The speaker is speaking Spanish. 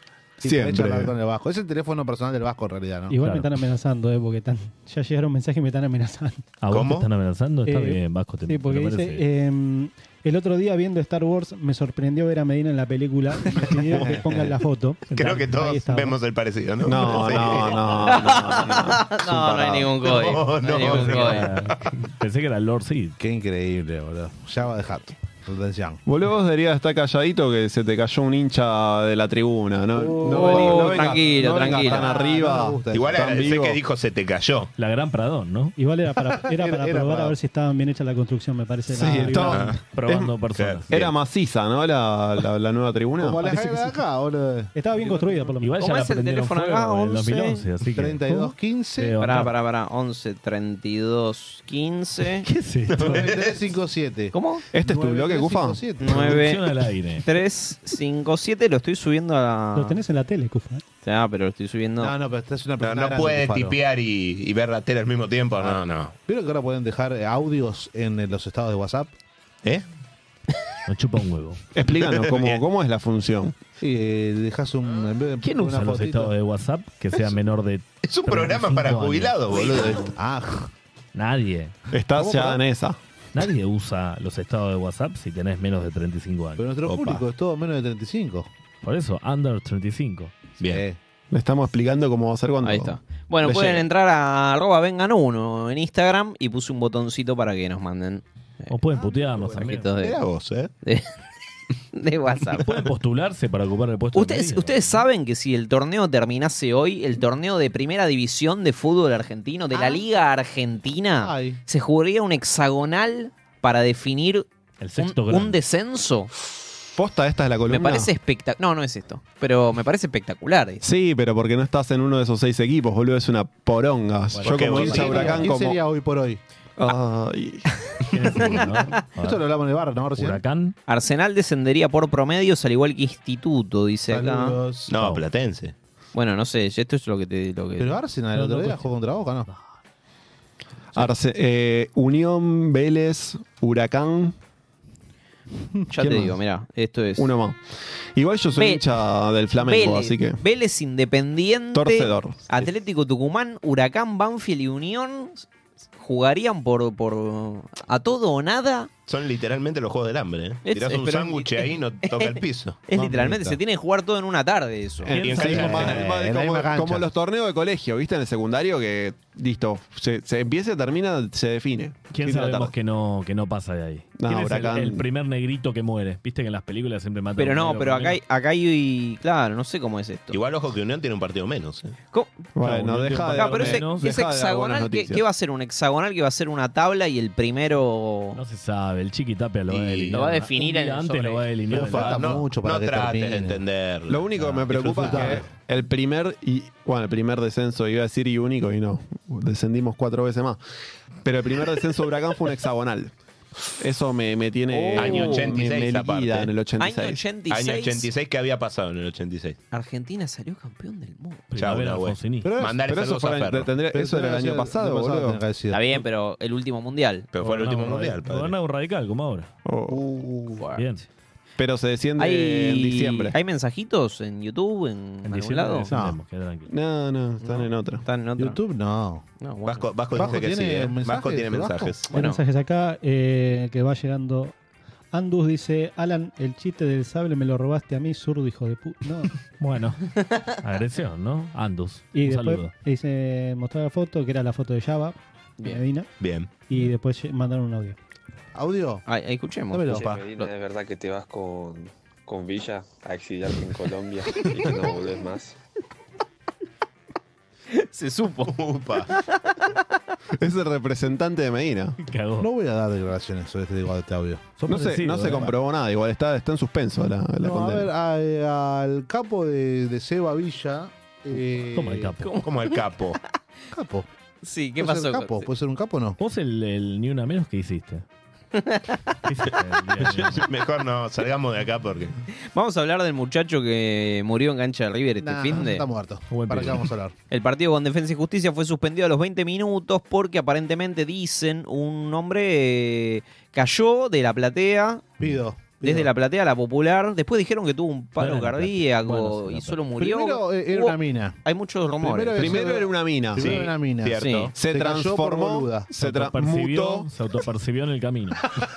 Y Siempre. podés charlar con el Vasco. Es el teléfono personal del Vasco en realidad, ¿no? Igual Claro. me están amenazando, ¿eh? Porque están, ya llegaron mensajes y me están amenazando. ¿A vos te ¿Cómo? están amenazando? Está Eh, bien, Vasco. Te, Sí, porque me dice, parece. em, el otro día viendo Star Wars me sorprendió ver a Medina en la película y me pidieron que pongan la foto. Creo que Ahí todos estaba. vemos el parecido, ¿no? No, Sí. no, no. no, no. No, no hay ningún código. No, No, hay no, ningún no. código. Pensé que era Lord Seed. Qué increíble, boludo. Ya va a dejar. Atención. Boludo, vos deberías estar calladito que se te cayó un hincha de la tribuna, ¿no? no, vengas- no vengas- tranquilo, no vengas tranquilo. Tan Ah, no arriba. me gusta Uh, Igual eh, Tan sé vivo. que dijo se te cayó. La gran Pradón, ¿no? Igual era para, era Era- para era probar para- a ver si estaban bien hecha la construcción, me parece. Ah, Sí, la- estaba- Probando personas. Bien. Era maciza, ¿no? La, la, la nueva tribuna. Como la parece que jala de sí. acá, boludo. estaba bien construida, por lo menos. Igual ya ¿Cómo la es el prendieron teléfono fuego acá? en el 11, 2011, así que... 32 15 Creo. Pará, pará, pará. 11, 32, 15. ¿Qué es esto? 9357. ¿Cómo? ¿Este es tu bloque, Cufa? 9357. Producción 9, al aire. 3, 5, 7. Lo estoy subiendo a la. Lo tenés en la tele, Cufa. ¿eh? Ah, pero lo estoy subiendo. No, no, pero esta es una No, persona no grande, Ah. puede Cufaro. tipear y, y ver la tele al mismo tiempo. No, no. ¿Vieron que ahora pueden dejar eh, audios en eh, los estados de WhatsApp? ¿Eh? No chupa un huevo. Explícanos cómo, cómo es la función. Y eh, dejas un. en vez de ¿Quién una usa los fotito- estados de WhatsApp que sea menor de... Es un programa 35 para años? jubilados, boludo. Ah, Nadie. Estás ya en esa. Nadie usa los estados de WhatsApp si tenés menos de 35 pero años. nuestro Opa. público es todo menos de 35. Por eso, under 35. Bien. Eh, Le estamos explicando cómo va a ser cuando. Ahí está. Bueno, Le pueden llega. entrar a arroba vengan uno en Instagram y puse un botoncito para que nos manden O Ah, pueden putearnos también. mensajitos de, eh. de- de WhatsApp. Pueden postularse para ocupar el puesto. de Ustedes, Medina. ustedes saben que si el torneo terminase hoy, el torneo de primera división de fútbol argentino, de Ah. la Liga Argentina, se jugaría un hexagonal para definir sexto un, grande. un descenso. Posta, esta es la columna. Me parece espectacular. No, no es esto. Pero me parece espectacular. Sí, pero porque no estás en uno de esos seis equipos, boludo, es una poronga. Yo ¿Quién como hincha sería- de huracán ¿Quién como... sería hoy por hoy? Ay. Esto lo hablamos en el bar, ¿no? Recién. Huracán. Arsenal descendería por promedios al igual que Instituto, dice Saludos. acá. No, Platense. Bueno, no sé, esto es lo que te... Lo que... Pero Arsenal el No, otro no, día pues- jugó contra Boca, ¿no? Arce- eh, Unión, Vélez, Huracán, pues, ya te ¿quién más? digo, mirá, esto es... uno más. Igual yo soy Ve- hincha del Flamengo, Vélez, así que... Vélez Independiente, Torcedor. Atlético Tucumán, Huracán, Banfield y Unión jugarían por, por a todo o nada. Son literalmente los juegos del hambre. ¿eh? Es- Tirás es- un pero- sándwich ahí y no toca el piso. Es literalmente, se tiene que jugar todo en una tarde eso. En- ¿Quién en- sabe? como- en la como- misma cancha. como los torneos de colegio, ¿viste? En el secundario que, listo, se, se empieza, termina, se define. ¿Quién Fin de la sabemos tarde. que no, que no pasa de ahí? No, ¿Quién es el- Huracán. el, primer negrito que muere? Viste que en las películas siempre matan Pero al no, primero, pero acá primero. hay, acá hay, claro, no sé cómo es esto. Igual ojo que Unión tiene un partido menos. ¿eh? ¿Cómo? Bueno, Claro, deja de... Acá, pero ese, menos, ese deja de dar hexagonal, buenas ¿qué, noticias. qué va a ser? ¿Un hexagonal que va a ser una tabla y el primero...? No se sabe, el chiqui Tapia lo va a Y- eliminar. Lo va a definir Un en día el antes sobre. lo va a eliminar. Pero falta no, mucho para no que trates termine. de entenderlo. Lo único que Ah, me preocupa es que el primer y bueno, el primer descenso iba a decir y único y no, descendimos cuatro veces más. Pero el primer descenso de Huracán fue un hexagonal. Eso me, me tiene Oh. Año 86 me, me liquida aparte. en el 86. Año 86, Año 86, ¿qué había pasado en el 86? Argentina salió campeón del mundo. Chao, Primavera Nahue. Alfonsinista. Pero es- Mandale Pero eso, saludos a fue el- Ferro. tendría- Pero eso era el tenía año que decir- pasado, pasado boludo. tenía que decir. Está bien, pero el último mundial. Pero fue el último Gobernado mundial, radical- padre. Gobernado radical, como ahora. Uh, Bien. Pero se desciende ¿Hay, en diciembre. ¿Hay mensajitos en YouTube, en, En algún diciembre lado? defendemos, queda tranquilo. No, no, están en otra. Están en otra. YouTube no. No, bueno. Vasco, Vasco Vasco dice que sí. tiene ¿eh? mensajes, Vasco tiene Vasco. mensajes. Bueno. Hay mensajes acá eh, que va llegando. Andus dice, Alan, el chiste del sable me lo robaste a mí, zurdo hijo de puta. No. Bueno, agresión, ¿no? Andus. un Y después saludo. dice, mostrar la foto, que era la foto de Java, de Bien. Medina, Bien. y después lle- mandaron un audio. Audio. Ay, escuchemos. Dámelo, escuchemos. pa. Lo- ¿Es verdad que te vas con, con Villa a exiliarte en Colombia y que no volvés más? Se supo. Es el representante de Medina. Cagó. No voy a dar declaraciones sobre este, digo, de este audio. Sos No se, parecido, no se ¿eh? comprobó nada, igual está, está en suspenso la, la No, a condena. ver, a- al capo de, de Seba Villa. eh, Toma el capo. Como el capo. Capo. Sí, ¿qué ¿Puede pasó? ser capo? ¿Puede ser un capo o no? Vos el, el ni una menos que hiciste. ¿Qué hiciste el día de hoy? Mejor no, salgamos de acá porque. Vamos a hablar del muchacho que murió en cancha de River este Nah, fin de. Está muerto. Buen ¿Para qué pibe. vamos a hablar? El partido con Defensa y Justicia fue suspendido a los 20 minutos porque aparentemente dicen un hombre eh, cayó de la platea. Pido. Desde pido. la platea a la popular. Después dijeron que tuvo un paro Bueno, la platea. cardíaco Bueno, sí, la y platea. solo murió. Primero eh, era Hubo- una mina. Hay muchos rumores. Primero Primero era una mina. Primero Sí. era una mina. Cierto. Sí. Se Se cayó por transformó, boluda. se Autopercibió- transmutó. Se autopercibió en el camino.